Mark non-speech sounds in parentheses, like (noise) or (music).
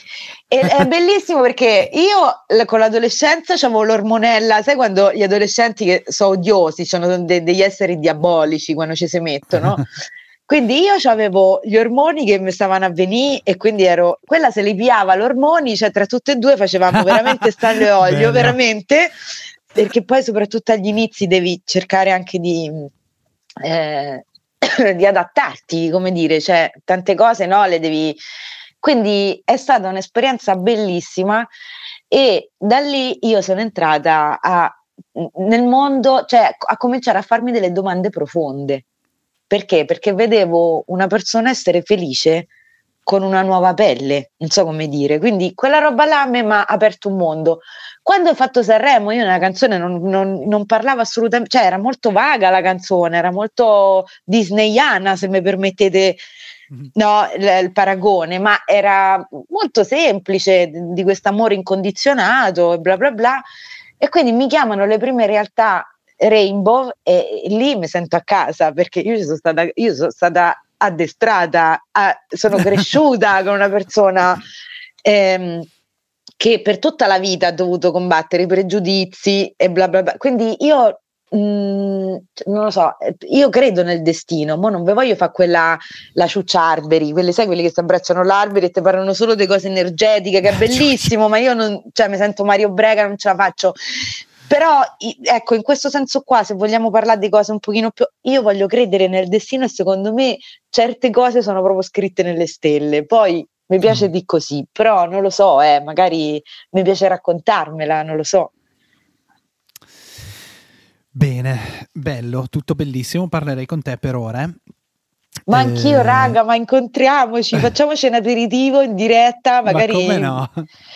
E, è (laughs) bellissimo perché io con l'adolescenza avevo l'ormonella, sai quando gli adolescenti che sono odiosi, sono de- degli esseri diabolici quando ci si mettono. (laughs) Quindi io avevo gli ormoni che mi stavano a venire e quindi ero quella se li piava gli ormoni, cioè tra tutte e due facevamo veramente stalle olio, (laughs) veramente, perché poi soprattutto agli inizi devi cercare anche di, eh, (coughs) di adattarti, come dire, cioè tante cose no, le devi quindi è stata un'esperienza bellissima e da lì io sono entrata a, nel mondo, cioè a cominciare a farmi delle domande profonde. Perché? Perché vedevo una persona essere felice con una nuova pelle, non so come dire. Quindi quella roba là mi ha aperto un mondo. Quando ho fatto Sanremo, io nella canzone non, non, non, parlavo assolutamente, cioè era molto vaga la canzone, era molto disneyana, se mi permettete (laughs) no, il, il, paragone, ma era molto semplice di questo amore incondizionato e bla bla bla. E quindi mi chiamano le prime realtà Rainbow e, lì mi sento a casa perché io sono stata, io sono stata addestrata, a, sono (laughs) cresciuta con una persona ehm, che per tutta la vita ha dovuto combattere i pregiudizi e bla bla bla. Quindi io Mm, non lo so, eh, io credo nel destino, ma non ve voglio fare quella la ciucciarberi, quelli sai quelli che si abbracciano l'albero e ti parlano solo di cose energetiche, che è (laughs) bellissimo, ma io non, cioè mi sento Mario Brega, non ce la faccio. Però ecco, in questo senso qua, se vogliamo parlare di cose un pochino più, io voglio credere nel destino e secondo me certe cose sono proprio scritte nelle stelle. Poi mi piace mm. di così, però non lo so, eh, magari mi piace raccontarmela, non lo so. Bene, bello, tutto bellissimo, parlerei con te per ore. Ma eh... anch'io, raga, ma incontriamoci, (laughs) facciamoci un aperitivo in diretta, magari... Ma come no?